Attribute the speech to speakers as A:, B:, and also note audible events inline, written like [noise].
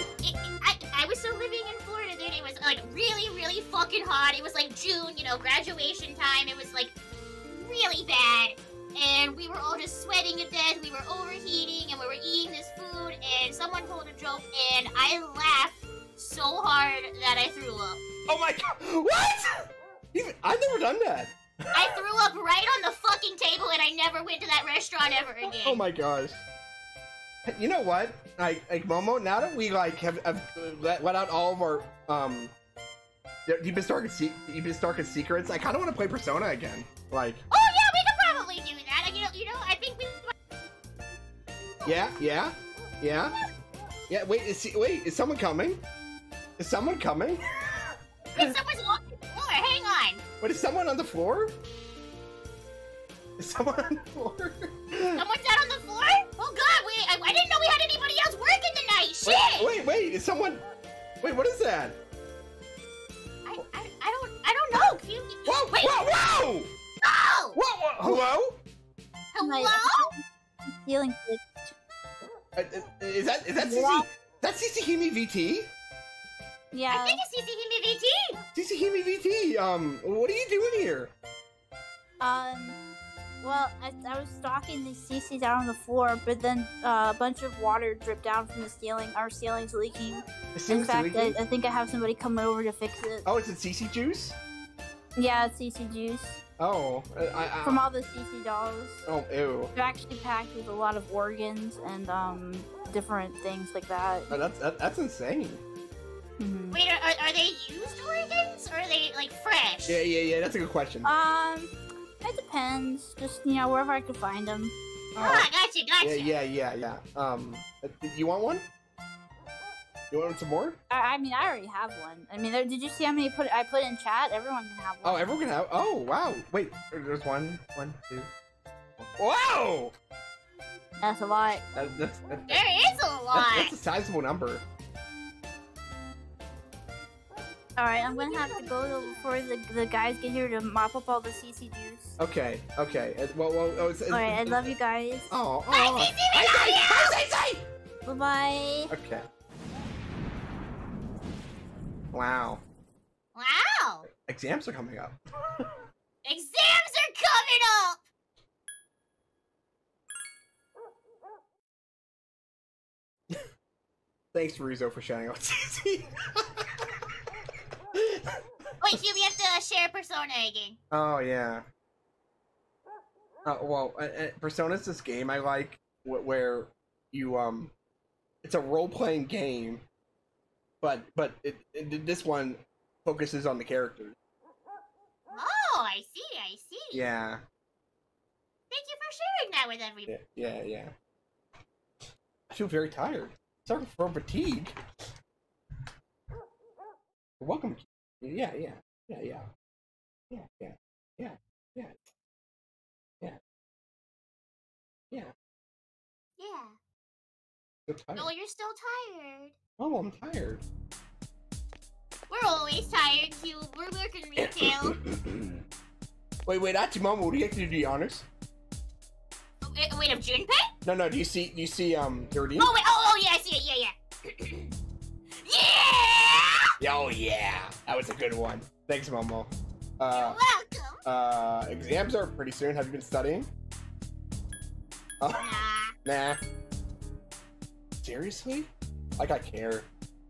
A: it, I I was still living in Florida then. It was like really, really fucking hot. It was like June, you know, graduation time. It was like really bad. And we were all just sweating to death. We were overheating and we were eating this food. And someone told a joke and I laughed so hard that I threw up.
B: Oh my god! What? Even, I've never done that.
A: I threw up right on the fucking table and I never went to that restaurant ever again.
B: Oh my gosh. You know what? Like, like Momo, now that we like have, have let, let out all of our um deepest darkest deepest darkest secrets, I kind of want to play Persona again. Like,
A: Oh yeah, we could probably do that. You know, you know, I think we.
B: yeah, yeah, yeah, yeah. Wait, is he, wait, is someone coming? Is someone coming? [laughs]
A: If someone's walking the floor, hang on.
B: Wait, is someone on the floor? Is someone on the floor?
A: Someone's out on the floor? Oh god, wait, I, I didn't know we had anybody else working tonight. Shit!
B: Wait, wait, wait, is someone? Wait, what is that?
A: I, I, I don't, I don't know. Can you,
B: Whoa,
A: wait,
B: whoa, whoa!
A: no!
B: Whoa, whoa, hello?
A: Hello?
C: Feeling fixed.
B: Uh, is that is that
C: Yeah.
B: CC? That's CC Himi VT?
C: Yeah.
A: I think it's CC Himi VT.
B: CC Himi VT. Um, what are you doing here?
C: Um. Well, I, I was stalking these CCs out on the floor, but then uh, a bunch of water dripped down from the ceiling. Our ceiling's leaking.
B: Is
C: In
B: CC
C: fact, I. I think I have somebody coming over to fix it.
B: Oh, is it CC Juice?
C: Yeah, it's CC juice.
B: Oh, I, I,
C: from all the CC dolls.
B: oh, ew.
C: They're actually packed with a lot of organs and um different things like that.
B: Oh, that's that, that's insane.
C: Mhm.
A: Wait, are, are- are they used organs or are they like fresh?
B: Yeah, yeah, yeah. That's a good question.
C: Um, it depends. Just you know, wherever I could find them.
A: Ah, gotcha, gotcha.
B: yeah, yeah, yeah, yeah. Um, uh, you want one? You want some more?
C: I, I mean, I already have one. I mean, there, did you see how many put I put in chat? Everyone can have oh, one.
B: Oh, everyone can have. Oh, wow. Wait, there's one, one, two. Wow!
C: That's a lot.
B: That, that's, that's,
A: There is a lot.
B: that's a sizable number.
C: All right, I'm gonna have to go to, before the the guys get here to mop up all the CC juice.
B: Okay, okay. Well, well, oh, it's, it's,
C: All right, I love you guys.
B: Oh, oh.
A: Hi, Cece, we
B: Hi,
A: love
B: Sai,
A: you!
B: hi, Sai, Sai!
C: Bye bye.
B: Okay. Wow.
A: Wow.
B: Exams are coming up. [laughs]
A: Exams are coming up.
B: Thanks, Rizzo, for shouting out CC. [laughs]
A: Wait, do we have to share Persona again?
B: oh, yeah. Uh, well, uh, uh, Persona's this game I like wh- where you, um, it's a role playing game, but, but it, it, this one focuses on the characters.
A: Oh, I see, I see.
B: Yeah,
A: Thank you for sharing that with everybody.
B: yeah, yeah, yeah. I feel very tired. Sorry for fatigue. Welcome. Yeah, yeah, yeah, yeah, yeah, yeah, yeah, yeah, yeah, yeah.
A: Yeah.
B: Tired.
A: Oh, you're still tired.
B: Oh, I'm tired.
A: We're always tired, Cube. We're working retail. [coughs]
B: wait, wait, Achimomo, do you get to do the honors?
A: Oh, wait, wait, of Junpei?
B: No, no. Do you see? Do you see? Um, redeem?
A: Oh, wait, oh, oh, yeah, I see it. Yeah, yeah. [coughs] yeah!
B: Oh yeah, that was a good one. Thanks, Momo. Uh,
A: You're welcome.
B: uh, exams are pretty soon. Have you been studying? Oh,
A: Nah. [laughs]
B: nah. Seriously? Like I care. [laughs]